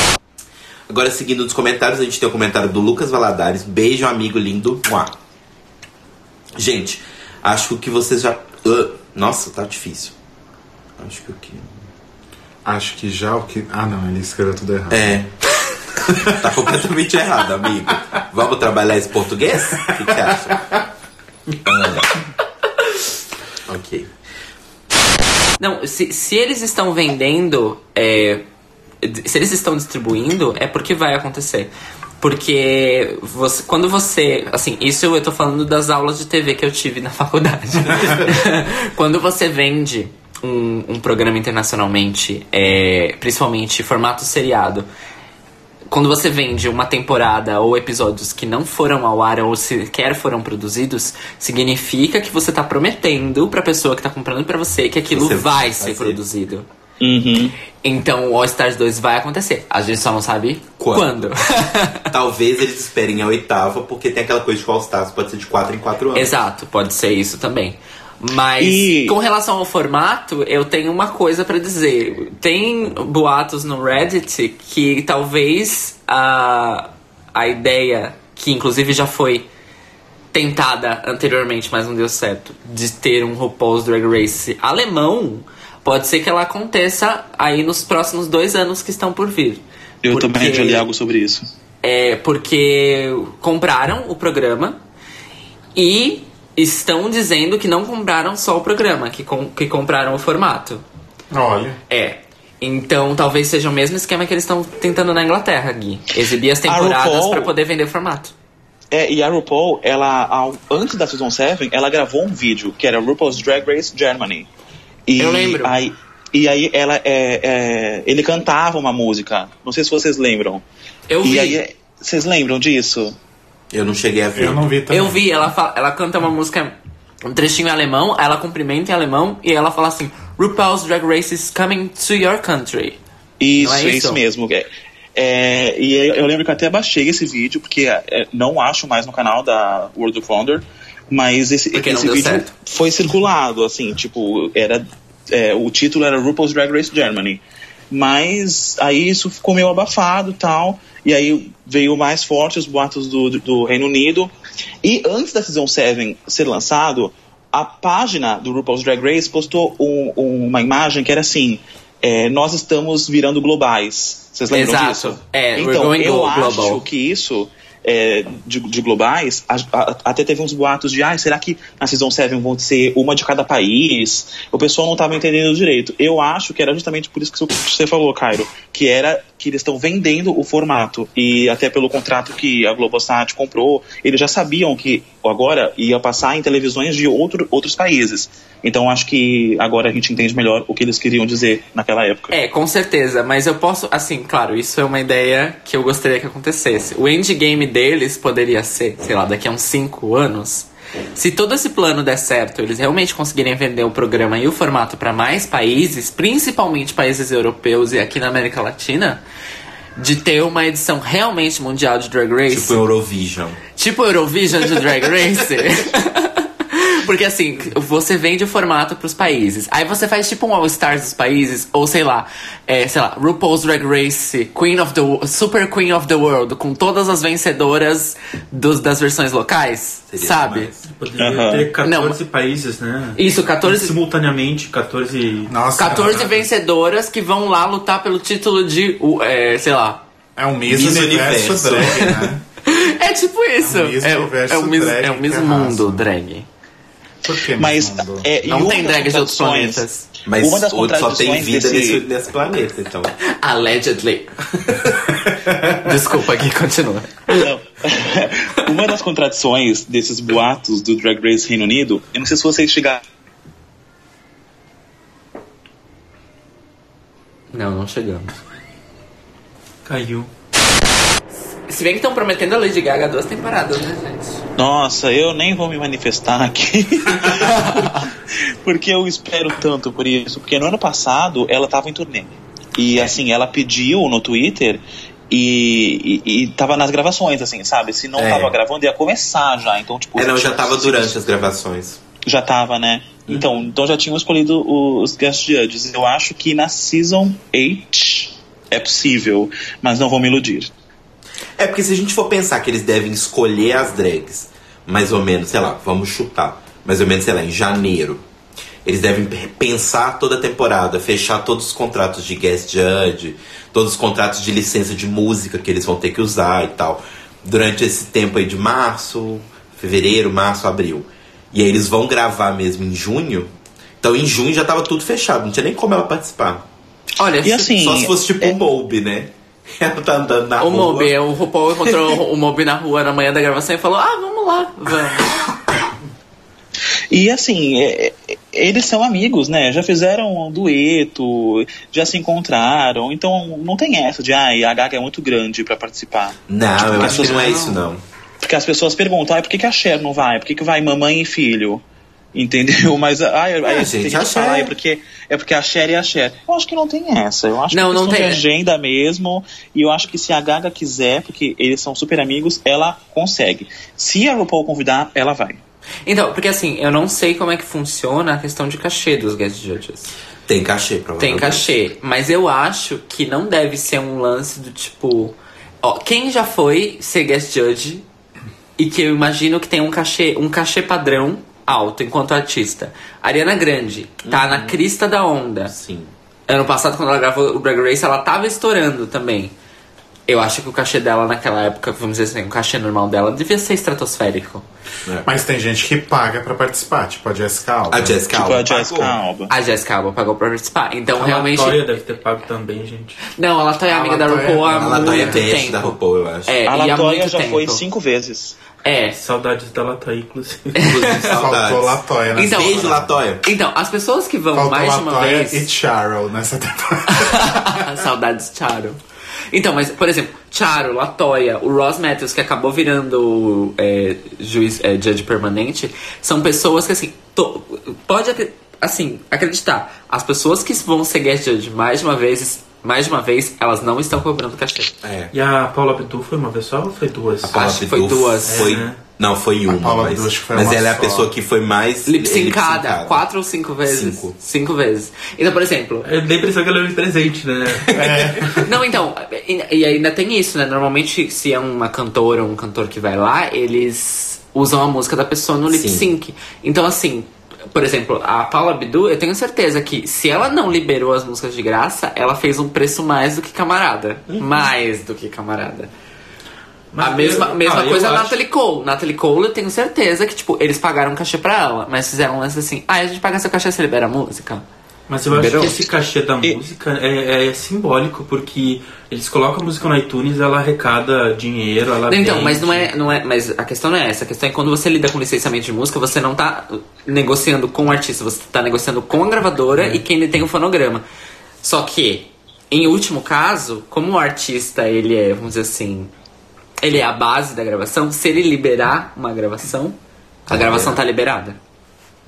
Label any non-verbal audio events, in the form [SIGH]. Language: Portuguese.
Agora, seguindo dos comentários, a gente tem o comentário do Lucas Valadares. Beijo, amigo lindo. Mua. Gente, acho que vocês já. Ah, nossa, tá difícil. Acho que o que. Acho que já o que. Ah, não, ele escreveu tudo errado. É. [LAUGHS] tá completamente errado, amigo. Vamos trabalhar esse português? O que, que você acha? Ah. ok. Não, se, se eles estão vendendo, é, se eles estão distribuindo, é porque vai acontecer. Porque você, quando você. Assim, isso eu tô falando das aulas de TV que eu tive na [LAUGHS] faculdade. quando você vende um, um programa internacionalmente, é, principalmente formato seriado, quando você vende uma temporada ou episódios que não foram ao ar ou sequer foram produzidos, significa que você tá prometendo pra pessoa que tá comprando pra você que aquilo Você vai vai ser fazer. produzido. Uhum. Então o All Stars 2 vai acontecer. A gente só não sabe quando. [LAUGHS] Quando. Talvez eles esperem a oitava, porque tem aquela coisa de qual status pode ser de 4 em 4 anos. Exato, pode ser isso também. Mas E- com relação ao formato, eu tenho uma coisa pra dizer. Tem boatos no Reddit que talvez a, a ideia, que inclusive já foi tentada anteriormente, mas não deu certo, de ter um RuPaul's Drag Race alemão, pode ser que ela aconteça aí nos próximos dois anos que estão por vir. Eu Porque- também já li algo sobre isso. é porque compraram o programa e estão dizendo que não compraram só o programa, que, com- que compraram o formato. Olha. É. Então talvez seja o mesmo esquema que eles estão tentando na Inglaterra, Gui. Exibir as A temporadas RuPaul- pra poder vender o formato. É, e a RuPaul, ela, ao- antes da Season 7, ela gravou um vídeo que era RuPaul's Drag Race Germany. E Eu lembro. Aí, e aí ela, é, é, ele cantava uma música. Não sei se vocês lembram. Eu e vi. aí, é, vocês lembram disso? Eu não cheguei a ver. Eu não vi também. Eu vi, ela, fa- ela canta uma música, um trechinho em alemão, aí ela cumprimenta em alemão e ela fala assim: RuPaul's Drag Race is coming to your country. Isso, Não é é isso, isso? mesmo. É, é, e eu, eu lembro que eu até baixei esse vídeo, porque é, não acho mais no canal da World of Wonder, mas esse, Porque não esse deu vídeo certo. foi circulado, assim, tipo, era, é, o título era RuPaul's Drag Race Germany. Mas aí isso ficou meio abafado e tal. E aí veio mais forte os boatos do, do, do Reino Unido. E antes da Season 7 ser lançado, a página do RuPaul's Drag Race postou um- um- uma imagem que era assim: é, Nós estamos virando globais. Vocês lembram Exato. disso? É, we're então, going eu glo- acho global. que isso. é, de, de globais, a- a- até teve uns boatos de ah, será que na Season 7 vão ser uma de cada país? O pessoal não estava entendendo direito. Eu acho que era justamente por isso que você falou, Cairo, que era que eles estão vendendo o formato. E até pelo contrato que a Globosat comprou, eles já sabiam que agora ia passar em televisões de outro, outros países. Então acho que agora a gente entende melhor o que eles queriam dizer naquela época. É, com certeza, mas eu posso, assim, claro, isso é uma ideia que eu gostaria que acontecesse. O endgame deles poderia ser, sei lá, daqui a uns 5 anos. Se todo esse plano der certo, eles realmente conseguirem vender o programa e o formato pra mais países, principalmente países europeus e aqui na América Latina, de ter uma edição realmente mundial de Drag Race. Tipo Eurovision. Tipo Eurovision de Drag Race. Porque assim, você vende o formato pros países. Aí você faz tipo um All Stars dos países, ou sei lá, é, sei lá, RuPaul's Drag Race, Queen of the Wo- Super Queen of the World, com todas as vencedoras dos- das versões locais, Seria sabe? demais. Poderia Aham. ter 14 Não, países, né? Isso, 14, Simultaneamente, 14. é Nossa, é 14 vencedoras que vão lá lutar pelo título de, o- é, sei lá. [LAUGHS] É um Miss, Miss Universo, Universo. drag, né? É tipo isso. Miss É, o- é o Universo Miss, drag é o Miss que arrasa. Mundo drag. Por que Miss Mas Mundo? é, e Não uma tem das drag de outros contradições- planetas. Mas Uma das outro só tem contradições vida desse- nesse, nesse planeta, então. Allegedly. [LAUGHS] Desculpa, Gui, continua. Não. [LAUGHS] Uma das contradições desses boatos do Drag Race Reino Unido, eu não sei se vocês chegaram. Não, não chegamos. Caiu. Se bem que estão prometendo a Lady Gaga duas temporadas, né, gente? Nossa, eu nem vou me manifestar aqui. [LAUGHS] porque eu espero tanto por isso. Porque no ano passado ela estava em turnê. E É. assim, ela pediu no Twitter. E, e, e tava nas gravações, assim, sabe? Se não É. tava gravando, ia começar já. Então, tipo, É, não, já tinha- tava durante as gravações. Já tava, né? Então, então já tinham escolhido os guest judges. Eu acho que na Season 8 é possível, mas não vou me iludir. É porque se a gente for pensar que eles devem escolher as drags, mais ou menos, sei lá, vamos chutar, mais ou menos, sei lá, em janeiro. Eles devem pe- pensar toda a temporada, fechar todos os contratos de guest judge, todos os contratos de licença de música que eles vão ter que usar e tal. Durante esse tempo aí de março, fevereiro, março, abril. E aí eles vão gravar mesmo em junho. Então em junho já tava tudo fechado, não tinha nem como ela participar. Olha, E assim, Só se fosse tipo o Moby, né? [LAUGHS] Ela tá andando na é. o rua. Moby, o RuPaul encontrou o Moby na rua na manhã da gravação e falou: Ah, vamos lá, vamos. e assim, é- é- eles são amigos, né? Já fizeram um dueto, já se encontraram. Então não tem essa de, ai, a Gaga é muito grande pra participar. Não, eu que acho que não é não. isso, não. Porque as pessoas perguntam, ai, por que, que a Cher não vai? Por que, que vai mamãe e filho? Entendeu? [LAUGHS] Mas ai, ai, tem É, gente, gente a que fala, Cher- ai, porque, é porque a Cher é a Cher. Eu acho que não tem essa. Eu acho Não, que é não questão tem. de agenda mesmo. E eu acho que se a Gaga quiser, porque eles são super amigos, ela consegue. Se a RuPaul convidar, ela vai. Então, porque assim, eu não sei como é que funciona a questão de cachê dos guest judges. Tem cachê, Tem provavelmente. cachê, mas eu acho que não deve ser um lance do tipo. Ó, quem já foi ser guest judge e que eu imagino que tem um cachê, um cachê padrão alto enquanto artista. Ariana Grande, que tá Uhum. na crista da onda. Sim. Ano passado, quando ela gravou o Drag Race, ela tava estourando também. Eu acho que o cachê dela naquela época, vamos dizer assim, o cachê normal dela devia ser estratosférico. Mas tem gente que paga pra participar, tipo a Jessica Alba. A Jessica tipo a Alba Jessica pagou. Alba. A Jessica Alba pagou pra participar, então A realmente... Latoya deve ter pago também, gente. Não, ela tá é A amiga da Latoya- RuPaul há A A Latoya muito Teste tempo. da RuPaul, eu acho. É, A e há Latoya muito já tempo. foi cinco vezes. É. Saudades da Latoya, inclusive. [LAUGHS] Inclusive, Faltou saudades. Latoya nessa Então- Beijo, temporada. Latoya. Então, as pessoas que vão Faltou mais de uma Latoya vez... e Charol nessa temporada. [LAUGHS] Saudades, Charo. Então, mas, por exemplo, Charo, Latoya, o Ross Matthews, que acabou virando é, juiz, é, judge permanente, são pessoas que, assim, to- pode, acre- assim, acreditar. As pessoas que vão ser guest judge mais de uma vez, mais de uma vez, elas não estão cobrando cachê. É. E a Paula Abdu foi uma vez só ou foi duas? Paula Acho que foi Abdul duas. Foi É, né? Não, foi uma. Paula mas Abdul, acho que foi mas uma ela é a só. pessoa que foi mais. Lipsincada, lipsincada. quatro ou cinco vezes. Cinco. vezes. Então, por exemplo. Eu dei a impressão que ela é um presente, né? não, então, e, e ainda tem isso, né? Normalmente, se é uma cantora ou um cantor que vai lá, eles usam a música da pessoa no lip Sim. sync. Então, assim, por exemplo, a Paula Abdu, eu tenho certeza que se ela não liberou as músicas de graça, ela fez um preço mais do que camarada. Uhum. Mais do que camarada. [LAUGHS] a mesma, eu- mesma ah, eu coisa a acho- Natalie Cole. Natalie Cole, eu tenho certeza que, tipo, eles pagaram cachê pra ela, mas fizeram um lance assim: ah, a gente paga seu cachê, você libera a música. Mas eu acho Liberou? que esse cachê da E- música é, é simbólico, porque eles colocam a música no iTunes, ela arrecada dinheiro, ela Então, vende. mas não é, não é. Mas a questão não é essa. A questão é que quando você lida com licenciamento de música, você não tá negociando com o artista, você tá negociando com a gravadora e quem detém o fonograma. Só que, em último caso, como o artista ele é, vamos dizer assim, ele é a base da gravação, se ele liberar uma gravação, a gravação tá liberada.